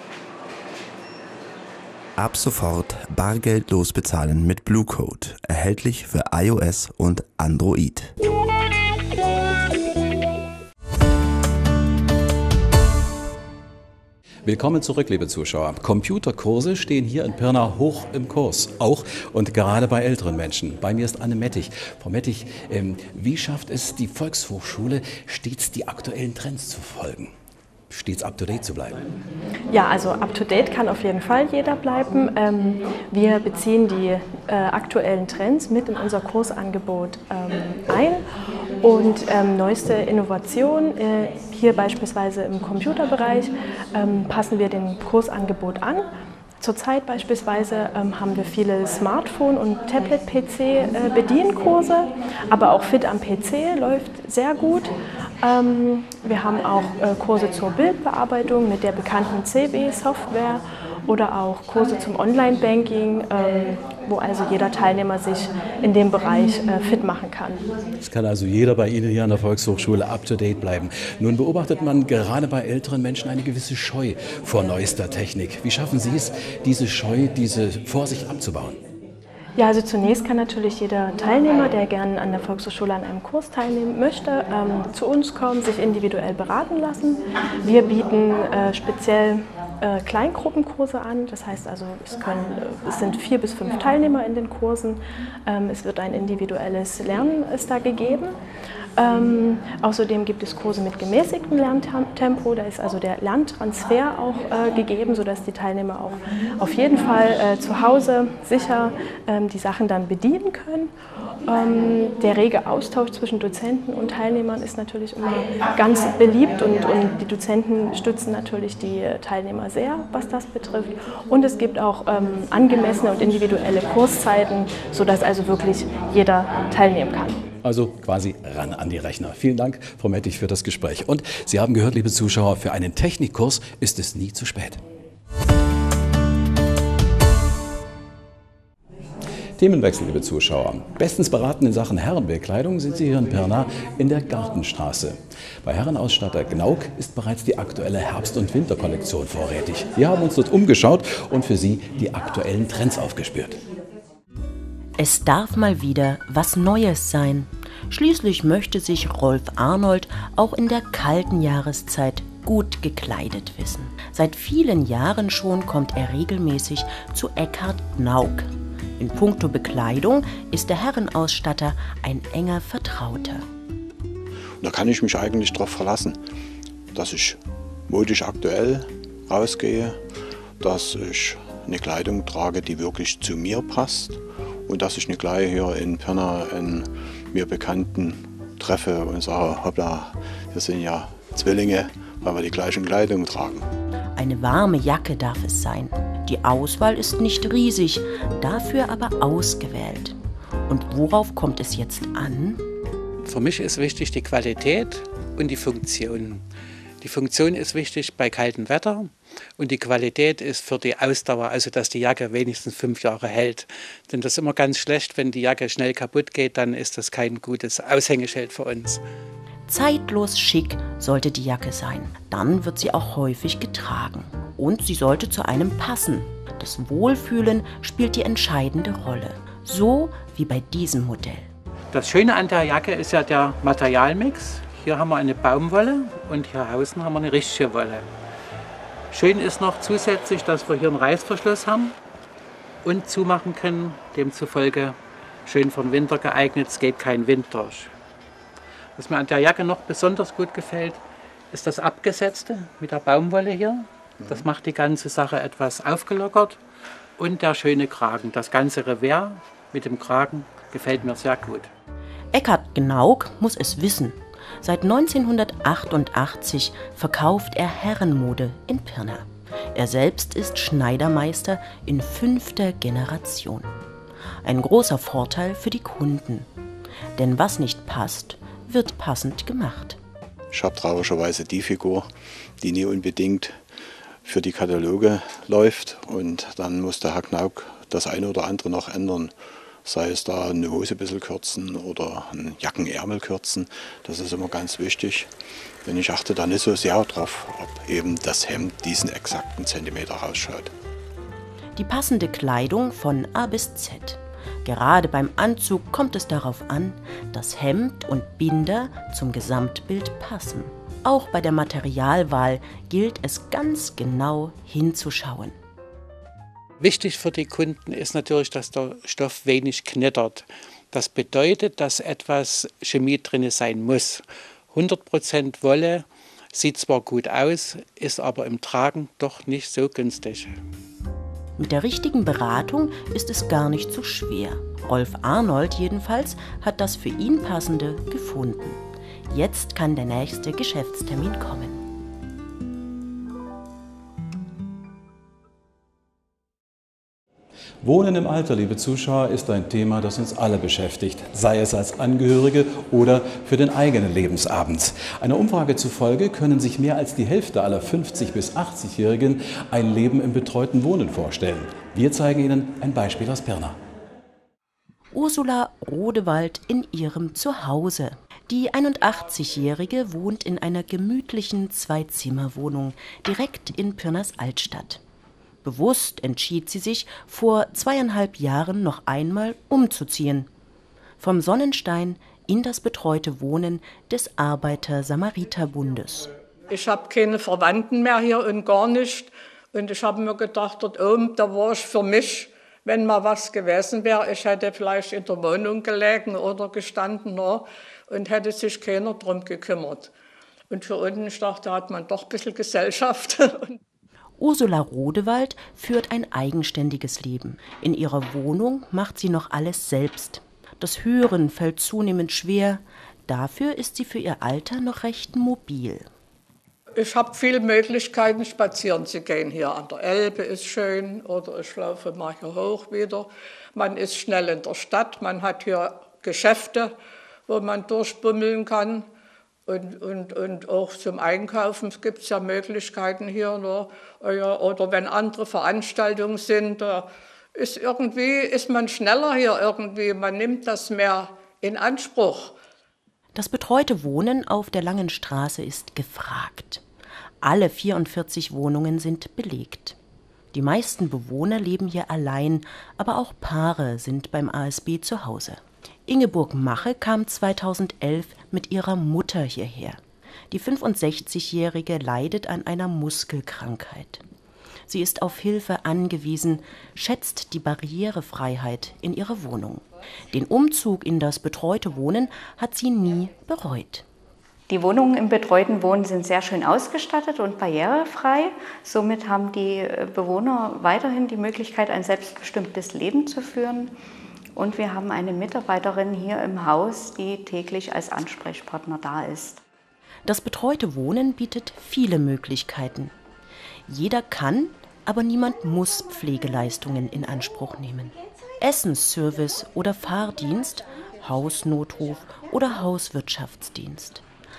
Ab sofort bargeldlos bezahlen mit Blue Code. Erhältlich für iOS und Android. Willkommen zurück, liebe Zuschauer. Computerkurse stehen hier in Pirna hoch im Kurs, auch und gerade bei älteren Menschen. Bei mir ist Anne Mettich. Frau Mettich, ähm, wie schafft es die Volkshochschule, stets die aktuellen Trends zu folgen? Stets up to date zu bleiben? Ja, also up to date kann auf jeden Fall jeder bleiben. Ähm, wir beziehen die äh, aktuellen Trends mit in unser Kursangebot ähm, ein und ähm, neueste Innovationen, äh, hier beispielsweise im Computerbereich, ähm, passen wir dem Kursangebot an. Zurzeit beispielsweise ähm, haben wir viele Smartphone- und Tablet-PC-Bedienkurse, äh, aber auch Fit am PC läuft sehr gut. Ähm, wir haben auch äh, Kurse zur Bildbearbeitung mit der bekannten CW-Software oder auch Kurse zum Online-Banking, ähm, wo also jeder Teilnehmer sich in dem Bereich äh, fit machen kann. Es kann also jeder bei Ihnen hier an der Volkshochschule up-to-date bleiben. Nun beobachtet man gerade bei älteren Menschen eine gewisse Scheu vor neuester Technik. Wie schaffen Sie es, diese Scheu, diese Vorsicht abzubauen? Ja, also zunächst kann natürlich jeder Teilnehmer, der gerne an der Volkshochschule an einem Kurs teilnehmen möchte, ähm, zu uns kommen, sich individuell beraten lassen. Wir bieten äh, speziell äh, Kleingruppenkurse an. Das heißt also, es, können, es, sind vier bis fünf Teilnehmer in den Kursen. Ähm, es wird ein individuelles Lernen ist da gegeben. Ähm, außerdem gibt es Kurse mit gemäßigtem Lerntempo. Da ist also der Lerntransfer auch äh, gegeben, sodass die Teilnehmer auch auf jeden Fall äh, zu Hause sicher ähm, die Sachen dann bedienen können. Ähm, der rege Austausch zwischen Dozenten und Teilnehmern ist natürlich immer ganz beliebt und, und die Dozenten stützen natürlich die Teilnehmer sehr, was das betrifft. Und es gibt auch ähm, angemessene und individuelle Kurszeiten, sodass also wirklich jeder teilnehmen kann. Also quasi ran an die Rechner. Vielen Dank, Frau Mettich, für das Gespräch. Und Sie haben gehört, liebe Zuschauer, für einen Technikkurs ist es nie zu spät. Themenwechsel, liebe Zuschauer. Bestens beraten in Sachen Herrenbekleidung sind Sie hier in Pirna in der Gartenstraße. Bei Herrenausstatter Gnauk ist bereits die aktuelle Herbst- und Winterkollektion vorrätig. Wir haben uns dort umgeschaut und für Sie die aktuellen Trends aufgespürt. Es darf mal wieder was Neues sein. Schließlich möchte sich Rolf Arnold auch in der kalten Jahreszeit gut gekleidet wissen. Seit vielen Jahren schon kommt er regelmäßig zu Eckhard Gnauk. In puncto Bekleidung ist der Herrenausstatter ein enger Vertrauter. Da kann ich mich eigentlich darauf verlassen, dass ich modisch aktuell rausgehe, dass ich eine Kleidung trage, die wirklich zu mir passt und dass ich eine gleich hier in Pirna einen mir Bekannten treffe und sage, hoppla, wir sind ja Zwillinge, weil wir die gleichen Kleidung tragen. Eine warme Jacke darf es sein. Die Auswahl ist nicht riesig, dafür aber ausgewählt. Und worauf kommt es jetzt an? Für mich ist wichtig die Qualität und die Funktion. Die Funktion ist wichtig bei kaltem Wetter und die Qualität ist für die Ausdauer, also dass die Jacke wenigstens fünf Jahre hält. Denn das ist immer ganz schlecht, wenn die Jacke schnell kaputt geht, dann ist das kein gutes Aushängeschild für uns. Zeitlos schick sollte die Jacke sein. Dann wird sie auch häufig getragen. Und sie sollte zu einem passen. Das Wohlfühlen spielt die entscheidende Rolle. So wie bei diesem Modell. Das Schöne an der Jacke ist ja der Materialmix. Hier haben wir eine Baumwolle und hier außen haben wir eine richtige Wolle. Schön ist noch zusätzlich, dass wir hier einen Reißverschluss haben und zumachen können. Demzufolge schön für den Winter geeignet, es geht kein Wind durch. Was mir an der Jacke noch besonders gut gefällt, ist das Abgesetzte mit der Baumwolle hier. Das macht die ganze Sache etwas aufgelockert. Und der schöne Kragen. Das ganze Revers mit dem Kragen gefällt mir sehr gut. Eckhard Gnauk muss es wissen. Seit 1988 verkauft er Herrenmode in Pirna. Er selbst ist Schneidermeister in fünfter Generation. Ein großer Vorteil für die Kunden. Denn was nicht passt, wird passend gemacht. Ich habe tragischerweise die Figur, die nie unbedingt für die Kataloge läuft. Und dann muss der Herr Knauk das eine oder andere noch ändern. Sei es da eine Hose ein bisschen kürzen oder ein Jackenärmel kürzen. Das ist immer ganz wichtig. Denn ich achte da nicht so sehr drauf, ob eben das Hemd diesen exakten Zentimeter rausschaut. Die passende Kleidung von A bis Z. Gerade beim Anzug kommt es darauf an, dass Hemd und Binder zum Gesamtbild passen. Auch bei der Materialwahl gilt es ganz genau hinzuschauen. Wichtig für die Kunden ist natürlich, dass der Stoff wenig knittert. Das bedeutet, dass etwas Chemie drin sein muss. 100% Wolle sieht zwar gut aus, ist aber im Tragen doch nicht so günstig. Mit der richtigen Beratung ist es gar nicht so schwer. Rolf Arnold jedenfalls hat das für ihn passende gefunden. Jetzt kann der nächste Geschäftstermin kommen. Wohnen im Alter, liebe Zuschauer, ist ein Thema, das uns alle beschäftigt, sei es als Angehörige oder für den eigenen Lebensabend. Einer Umfrage zufolge können sich mehr als die Hälfte aller 50- bis 80-Jährigen ein Leben im betreuten Wohnen vorstellen. Wir zeigen Ihnen ein Beispiel aus Pirna. Ursula Rodewald in ihrem Zuhause. Die 81-Jährige wohnt in einer gemütlichen Zwei-Zimmer-Wohnung direkt in Pirnas Altstadt. Bewusst entschied sie sich, vor zweieinhalb Jahren noch einmal umzuziehen. Vom Sonnenstein in das betreute Wohnen des Arbeiter-Samariter-Bundes. Ich habe keine Verwandten mehr hier und gar nicht. Und ich habe mir gedacht, dort oben, da war ich für mich, wenn mal was gewesen wäre. Ich hätte vielleicht in der Wohnung gelegen oder gestanden no, und hätte sich keiner drum gekümmert. Und für unten, ich dachte, da hat man doch ein bisschen Gesellschaft. Ursula Rodewald führt ein eigenständiges Leben. In ihrer Wohnung macht sie noch alles selbst. Das Hören fällt zunehmend schwer. Dafür ist sie für ihr Alter noch recht mobil. Ich habe viele Möglichkeiten, spazieren zu gehen. Hier an der Elbe ist schön oder ich laufe mal hier hoch wieder. Man ist schnell in der Stadt, man hat hier Geschäfte, wo man durchbummeln kann. Und, und, und auch zum Einkaufen gibt es ja Möglichkeiten hier. Ne? Oder wenn andere Veranstaltungen sind, ist irgendwie, ist man schneller hier irgendwie. Man nimmt das mehr in Anspruch. Das betreute Wohnen auf der Langen Straße ist gefragt. Alle 44 Wohnungen sind belegt. Die meisten Bewohner leben hier allein, aber auch Paare sind beim ASB zu Hause. Ingeborg Mache kam 2011 mit ihrer Mutter hierher. Die 65-Jährige leidet an einer Muskelkrankheit. Sie ist auf Hilfe angewiesen, schätzt die Barrierefreiheit in ihrer Wohnung. Den Umzug in das betreute Wohnen hat sie nie bereut. Die Wohnungen im betreuten Wohnen sind sehr schön ausgestattet und barrierefrei. Somit haben die Bewohner weiterhin die Möglichkeit, ein selbstbestimmtes Leben zu führen. Und wir haben eine Mitarbeiterin hier im Haus, die täglich als Ansprechpartner da ist. Das betreute Wohnen bietet viele Möglichkeiten. Jeder kann, aber niemand muss Pflegeleistungen in Anspruch nehmen. Essensservice oder Fahrdienst, Hausnotruf oder Hauswirtschaftsdienst.